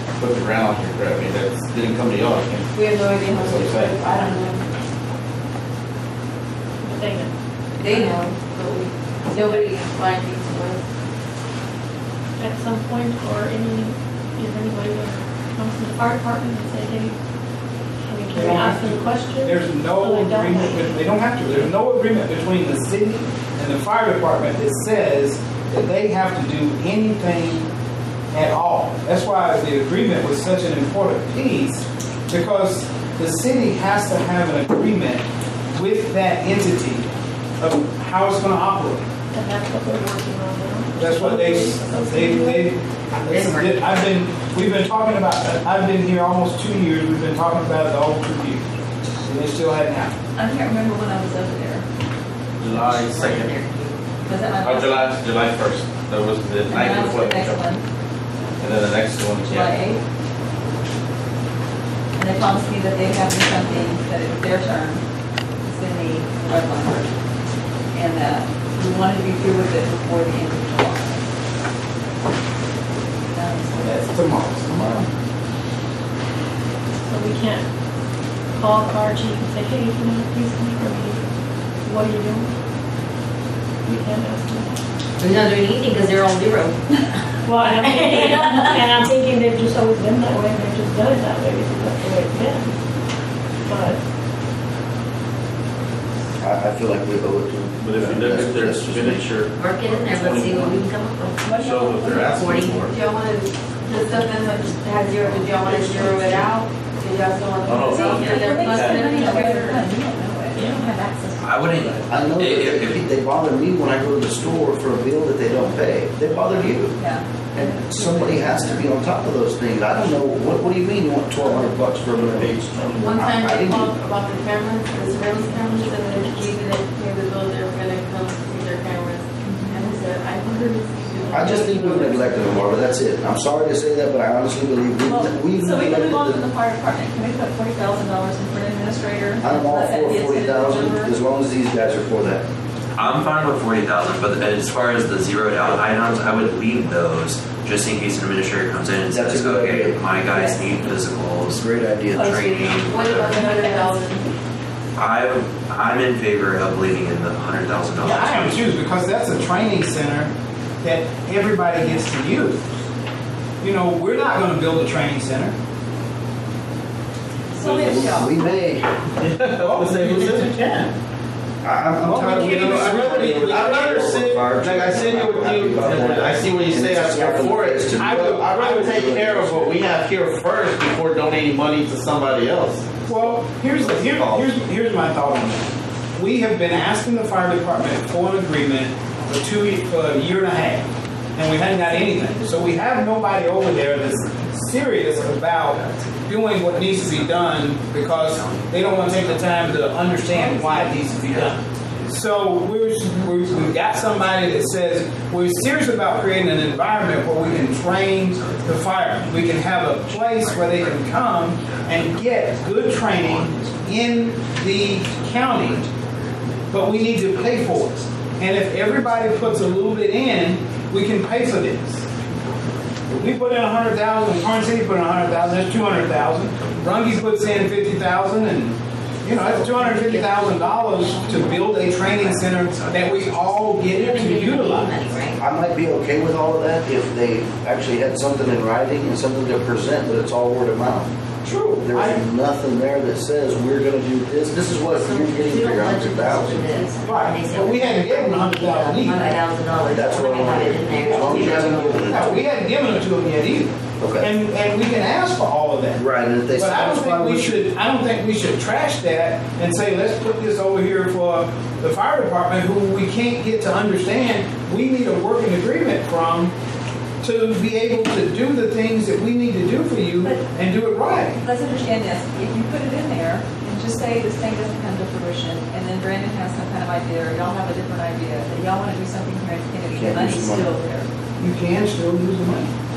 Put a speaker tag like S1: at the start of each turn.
S1: Put the ground here, right, I mean, that's, didn't come to y'all, I think.
S2: We have no idea how to do
S1: Okay.
S2: it, I don't know.
S3: They know.
S2: They know, but we, nobody applied these ones.
S3: at some point, or any, if anybody that comes from the fire department and say, hey, I mean, can we ask them questions?
S4: There's
S3: So
S4: no
S3: they don't
S4: agreement,
S3: have-
S4: with- they don't have to, there's no agreement between the city and the fire department that says that they have to do anything at all. That's why the agreement was such an important piece, because the city has to have an agreement with that entity of how it's gonna operate.
S3: And that's what they're working on now.
S4: That's what they, they, they, they- I've been, we've been talking about, I've been here almost two years, we've been talking about it the whole two years. And it still hadn't happened.
S5: I can't remember when I was over there.
S1: July second,
S5: Was that my?
S1: oh, July, July first, that was the
S5: And
S1: night
S5: then was
S1: before. the
S5: the next
S1: jump.
S5: one,
S1: And then the next one,
S5: July
S1: yeah.
S5: eighth. And they promised me that they had me something, that it was their turn, it's in the red line. And that we wanted to be through with it before the end of July. That was what it
S4: That's tomorrow. Tomorrow.
S3: So we can't call the fire chief and say, hey, can you please come here, what are you doing? We can't ask them.
S6: They're not doing anything because they're on zero.
S3: Well, and I'm thinking, and I'm thinking they've just always been that way, and they've just done it that way, because that's the way it's been. But
S7: I, I feel like we owe it to them.
S1: But if you look at their
S7: That's just me.
S1: signature,
S6: Work it in there, let's see what we can come up with.
S1: show what they're asking for.
S2: Do y'all wanna, the stuff that's like, has zero, do y'all wanna zero it out? Do y'all still want?
S1: I
S7: Oh,
S1: don't know.
S2: to-
S5: was.
S2: They're plus
S5: They
S2: and
S5: said, "No, no,
S2: they're-
S5: no, you don't know it. You don't have access to it."
S7: I wouldn't. I know, that
S1: If-
S7: they, they bother me when I go to the store for a bill that they don't pay. They bother you.
S5: Yeah.
S7: And somebody has to be on top of those things. I don't know, what, what do you mean you want twelve hundred bucks for a little page?
S2: One time
S7: I- I
S2: they
S7: didn't-
S2: called about the cameras, the surveillance cameras, and they needed it, they were told they were gonna come see their cameras. And I said, I wonder if you do.
S7: I just think we've neglected them, Barbara, that's it. I'm sorry to say that, but I honestly believe
S5: Well,
S7: we've, we've
S5: So we can move on to
S7: neglected
S5: the
S7: them.
S5: fire department, can we put forty thousand dollars in for an administrator?
S7: I'm all
S5: Let that be
S7: for
S5: a
S7: forty thousand,
S5: number.
S7: as long as these guys are for that.
S8: I'm fine with forty thousand, but as far as the zeroed out items, I would leave those just in case an administrator comes in and
S7: That's
S8: says,
S7: a good
S8: okay,
S7: idea.
S8: my
S5: Yes.
S8: guys need
S7: It's a
S8: physicals,
S7: great idea.
S8: training,
S2: What about
S8: whatever.
S2: the hundred thousand?
S8: I'm, I'm in favor of leaving in the hundred thousand dollars.
S4: Yeah, I am too, because that's a training center that everybody gets to use. You know, we're not gonna build a training center.
S5: So we have
S7: We may, I, I'm I'm tired of.
S1: You know, I'd rather, I'd rather sit, like I sit here with you, and I see what you say, I am for it. I would, I'd rather take care of what we have here first before donating money to somebody else.
S4: Well, here's, the- here, here's, here's my thought on that. We have been asking the fire department for an agreement for two, ye- for a year and a half, and we haven't got anything. So we have nobody over there that's serious about doing what needs to be done because they don't want to take the time to understand why it needs to be done. So we're, we're, we've got somebody that says we're serious about creating an environment where we can train the firemen. We can have a place where they can come and get good training in the county, but we need to pay for it. And if everybody puts a little bit in, we can pay for this. If we put in a hundred thousand, Torrance City put in a hundred thousand, that's two hundred thousand. Rungy puts in fifty thousand and, you know, that's two hundred fifty thousand dollars to build a training center that we all get to utilize.
S7: I might be okay with all of that if they actually had something in writing and something to present, but it's all word of mouth.
S4: Trure. I-
S7: There's nothing there that says we're gonna do this, this is what you're getting for your hundred thousand.
S4: Right, but we hadn't given them $100,000 either.
S6: Hundred thousand dollars.
S7: That's what I'm-
S6: Have it in there.
S7: as long as you haven't given
S4: No,
S7: it.
S4: we hadn't given it to them yet either.
S7: Okay.
S4: And, and we can ask for all of that.
S7: Right, and if they
S4: But I don't
S7: satisfy
S4: think we
S7: what you,
S4: should, I don't think we should trash that and say, let's put this over here for the fire department, who we can't get to understand. We need a working agreement from to be able to do the things that we need to do for you and do it right.
S5: Let's understand this, if you put it in there and just say this thing doesn't come to fruition, and then Brandon has some kind of idea, or y'all have a different idea, that y'all wanna do something here in Kennedy,
S7: Can't
S5: the
S7: do
S5: money's
S7: some money.
S5: still there.
S4: You can still use the money.